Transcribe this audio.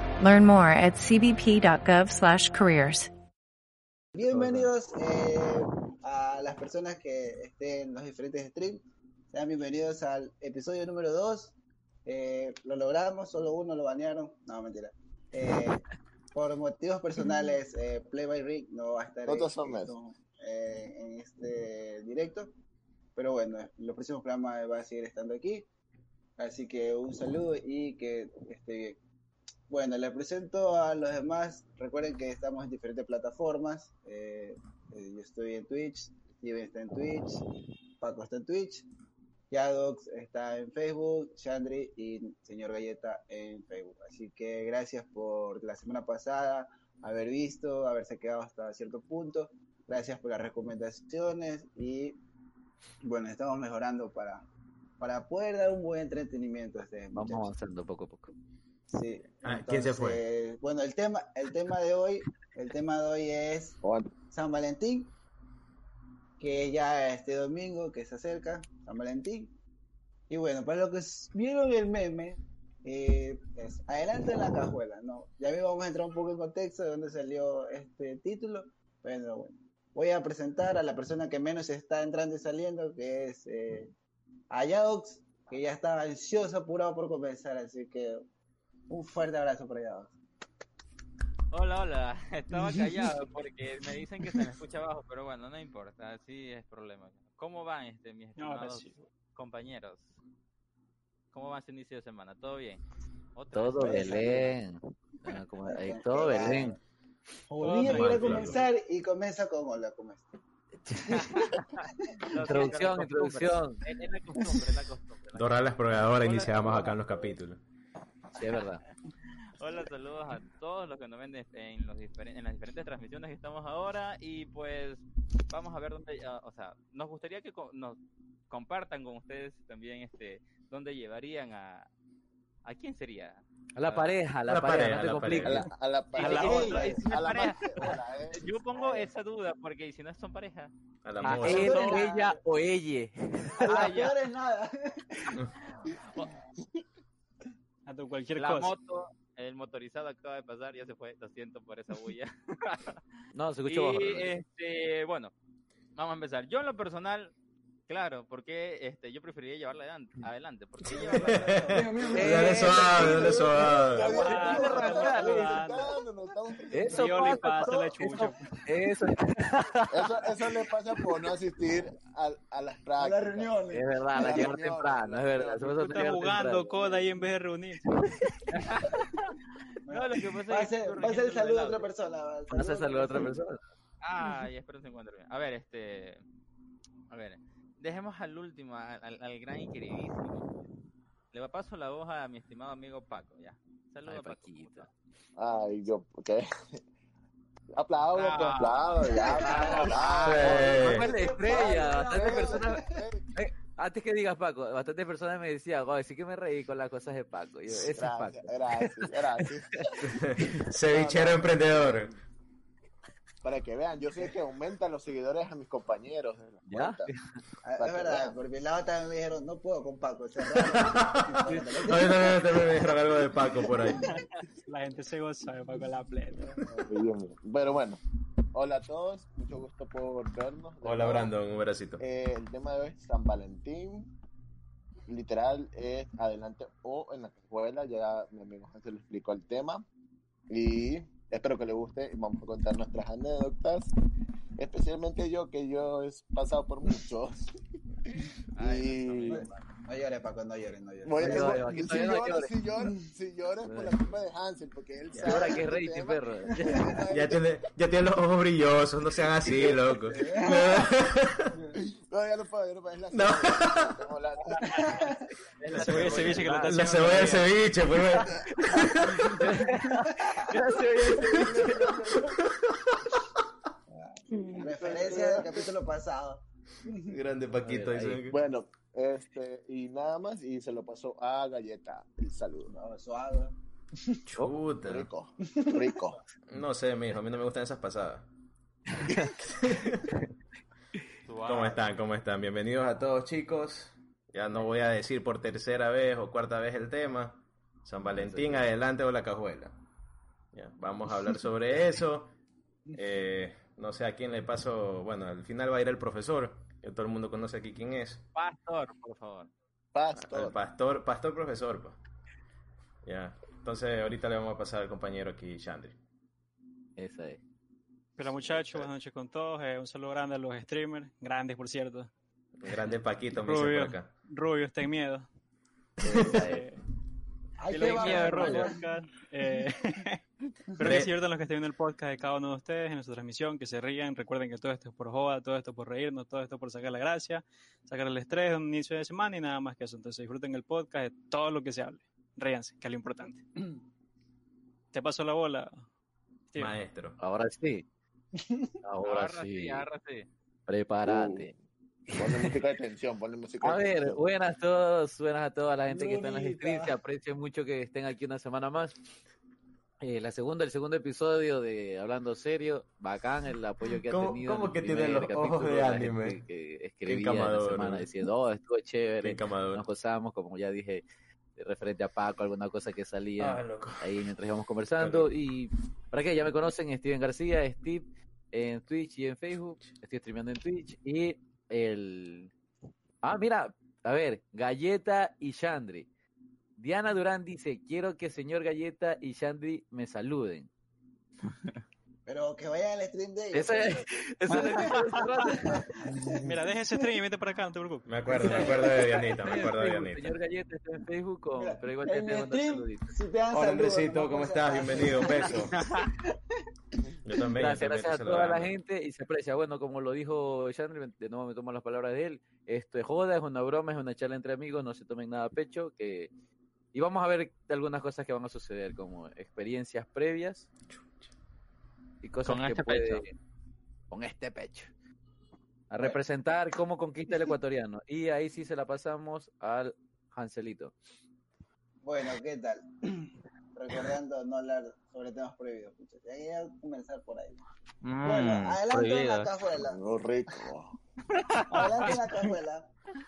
Learn more at cbp.gov/careers. Bienvenidos eh, a las personas que estén en los diferentes streams. Sean bienvenidos al episodio número 2. Eh, lo logramos, solo uno lo banearon. No, mentira. Eh, por motivos personales, Play by Rick no va a estar Otros en, en este directo. Pero bueno, los próximos programas va a seguir estando aquí. Así que un saludo y que esté bien. Bueno, les presento a los demás. Recuerden que estamos en diferentes plataformas. Eh, eh, yo estoy en Twitch, Steven está en Twitch, Paco está en Twitch, Yadox está en Facebook, Chandri y Señor Galleta en Facebook. Así que gracias por la semana pasada haber visto, haberse quedado hasta cierto punto. Gracias por las recomendaciones y bueno, estamos mejorando para, para poder dar un buen entretenimiento a este Vamos avanzando poco a poco. Sí. Ah, ¿quién se fue? Entonces, Bueno, el tema, el tema de hoy, el tema de hoy es San Valentín, que ya este domingo que se acerca, San Valentín. Y bueno, para los que vieron el meme, eh, es adelante en la cajuela, ¿no? Ya mismo vamos a entrar un poco en contexto de dónde salió este título. Bueno, bueno. Voy a presentar a la persona que menos está entrando y saliendo, que es eh, Ayadox, que ya está ansioso, apurado por comenzar, así que un fuerte abrazo para Ayadox. Hola, hola. Estaba callado porque me dicen que se me escucha abajo, pero bueno, no importa, así es problema. ¿Cómo van, este, mis estimados compañeros? ¿Cómo va ese inicio de semana? ¿Todo bien? ¿Otra Todo vez? Belén. Ah, como- ahí, todo Belén. Mal, quiere claro. comenzar y comienza con hola, ¿cómo estás? Introducción, introducción. Es la costumbre, es la costumbre. la Dora la exploradora Hola. iniciamos acá en los capítulos. Sí, es verdad. Hola, saludos a todos los que nos ven en, los en las diferentes transmisiones que estamos ahora y pues vamos a ver dónde, ah, o sea, nos gustaría que co- nos compartan con ustedes también este dónde llevarían a a quién sería. A la pareja, a la, La pareja, pareja, no te la A la, a la, a la otra, a pareja. Yo pongo esa duda porque si no son pareja. A la A moza. él, ella o ella. La Ah, peor es nada. A tu cualquier La cosa. moto, el motorizado acaba de pasar, ya se fue, lo siento por esa bulla. No, se Y escucha bajo. este, bueno, vamos a empezar. Yo en lo personal, claro, porque este, yo preferiría llevarla adelante, adelante porque llevarla adelante. Dale suave, dale suave. Eso pasa, eso-. Eso, Eso, eso le pasa por no asistir a, a las A prácticas. las reuniones. es verdad, la La llegar reunión, temprano, es verdad. Tú estás jugando coda ahí en vez de reunirse. No, lo que pasa Va a es que ser, va a ser el saludo a otra persona. va, a saludar a otra persona. Ay, espero que se encuentre bien. A ver, este, a ver, dejemos al último, al, al- al gran y queridísimo. Le paso la voz a mi estimado amigo Paco, ya. Saludos. Paquito. Ay, yo, ¿qué? Aplaudo, pues, Ah. aplaudo, ya, aplaudo. Sí. Paco es la estrella, bastantes Eh, personas. eh, eh, antes que digas Paco, bastantes personas me decían, "Oye, sí que me reí con las cosas de Paco. Yo, ese es Paco. Gracias, gracias, gracias. Cevichero emprendedor. Para que vean, yo sé que aumentan los seguidores a mis compañeros. ¿Ya? Es verdad, vean. porque la otra vez me dijeron, no puedo con Paco. sea, Oye, también, también me dijeron algo de Paco por ahí. La gente se goza de Paco la plena. Pero bueno, hola a todos, mucho gusto por vernos. de Hola. Brandon, un bracito. Eh, el tema de hoy es San Valentín. Literal es adelante o en la escuela. Ya mi amigo Hansel le explicó el tema. Y espero que le guste. Y vamos a contar nuestras anécdotas. Especialmente yo, que yo he pasado por muchos. Ay, y no, no, No llores, Paco, no llores, no llores. Voy- No llores, si, no llores. si, si lloras por la culpa de Hansel, porque él sabe. Ahora que es este rey, perro. Ya tiene, ya tiene los ojos brillosos, no sean así, loco. No, ya no puedo, ya no puedo. Es la No. cebolla. La cebolla de ceviche que lo está La haciendo. cebolla del ceviche, pues. Referencia del capítulo pasado. Grande Paquito. A ver. Bueno, este, y nada más, y se lo pasó a Galleta el saludo. No, suave. Chuta. Rico, rico. No sé, mijo, a mí no me gustan esas pasadas. ¿Cómo están? ¿Cómo están? Bienvenidos a todos, chicos. Ya no voy a decir por tercera vez o cuarta vez el tema. San Valentín, adelante o la cajuela. Ya, vamos a hablar sobre eso. Eh, no sé a quién le paso. Bueno, al final va a ir el profesor. Que todo el mundo conoce aquí quién es. Pastor, por favor. El Pastor. pastor, pastor profesor. pues. Ya. Entonces, ahorita le vamos a pasar al compañero aquí, Chandri. Esa es. Hola muchachos, buenas noches con todos. eh, un saludo grande a los streamers, grandes por cierto. Grande Paquito, me dice Rubio, por acá. Rubio, está en miedo. Eh, Ay, qué. Rollo Podcast, eh, Espero que diviertan los que estén viendo el podcast de cada uno de ustedes en nuestra transmisión, que se rían. Recuerden que todo esto es por joda, todo esto por reírnos, todo esto por sacar la gracia, sacar el estrés de un inicio de semana y nada más que eso. Entonces disfruten el podcast de todo lo que se hable. Ríanse, que es lo importante. Te paso la bola. Steve. Maestro. Ahora sí. Ahora Agarra sí. sí. Prepárate. Ponle música de tensión, ponle música A de ver, tensión. buenas a todos, buenas a toda la gente que está en streams, se aprecio mucho que estén aquí una semana más. Eh, la segunda, el segundo episodio de Hablando Serio, bacán el apoyo que ha ¿Cómo- tenido. en cómo que tiene los ojos de anime? Que escribía en la semana diciendo, oh, estuvo chévere, nos gozamos, como ya dije, referente a Paco, alguna cosa que salía Ah, ahí mientras íbamos conversando. Y para que ya me conocen, Steven García, Steve en Twitch y en Facebook. Estoy streameando en Twitch. Y el. Ah, mira, a ver, Galleta y Chandri. Diana Durán dice: Quiero que señor Galleta y Chandri me saluden. Pero que vayan al stream de ellos. Mira, deja ese stream y vete para acá, no te preocupes. Me acuerdo, me acuerdo de Dianita, me acuerdo de Dianita. Señor Galleta está en Facebook, con- Mira, pero igual te stream, saluditos. si te dan Hola, no ¿cómo estás? Bienvenido, un beso. Yo también. yo Gracias, también gracias a toda la gente y se aprecia. Bueno, como lo dijo Chandler, de nuevo me tomo las palabras de él. Esto es joda, es una broma, es una charla entre amigos, no se tomen nada a pecho. que Y vamos a ver algunas cosas que van a suceder, como experiencias previas y cosas Con que este puede- pecho. Con este pecho. A representar cómo conquista el ecuatoriano. Y ahí sí se la pasamos al Hanselito. Bueno, ¿qué tal? Recordando no hablar sobre temas prohibidos. muchachos. Hay que comenzar por ahí. Bueno, Mm, adelante en la cajuela. Muy rico. Adelante en la cajuela.